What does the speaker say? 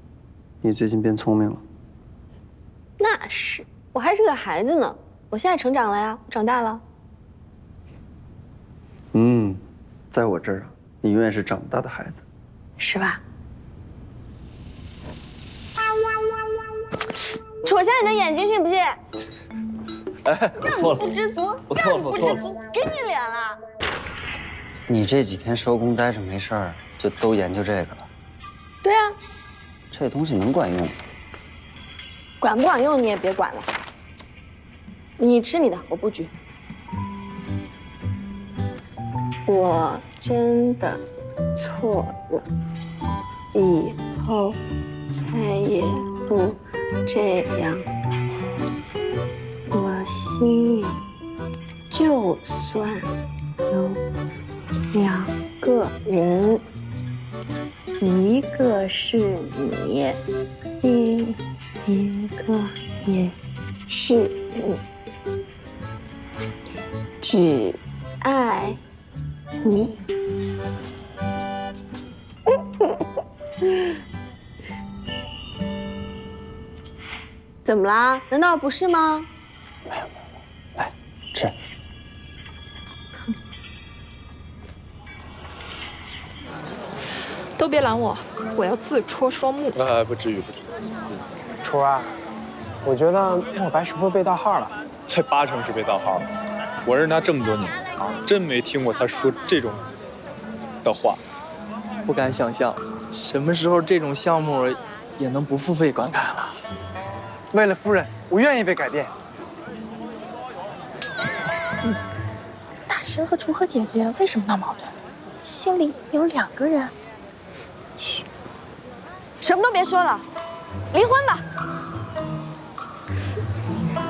你最近变聪明了。那是，我还是个孩子呢。我现在成长了呀，我长大了。嗯，在我这儿啊，你永远是长大的孩子，是吧？戳瞎你的眼睛，信不信？哎，我错了，不知足，我错了，我错了，给你脸了。你这几天收工待着没事儿，就都研究这个了？对啊，这东西能管用吗？管不管用你也别管了，你吃你的，我不举。我真的错了，以后再也不这样。我心里就算有。两个人，是你，另一个也是你，只爱你。怎么啦？难道不是吗？都别拦我，我要自戳双目。呃，不至于，不至于。楚儿，我觉得莫白是不是被盗号了？还八成是被盗号了。我认识他这么多年啊，真没听过他说这种的话。不敢想象，什么时候这种项目也能不付费观看了。为了夫人，我愿意被改变。嗯大神和楚河姐姐为什么闹矛盾？心里有两个人。什么都别说了，离婚吧。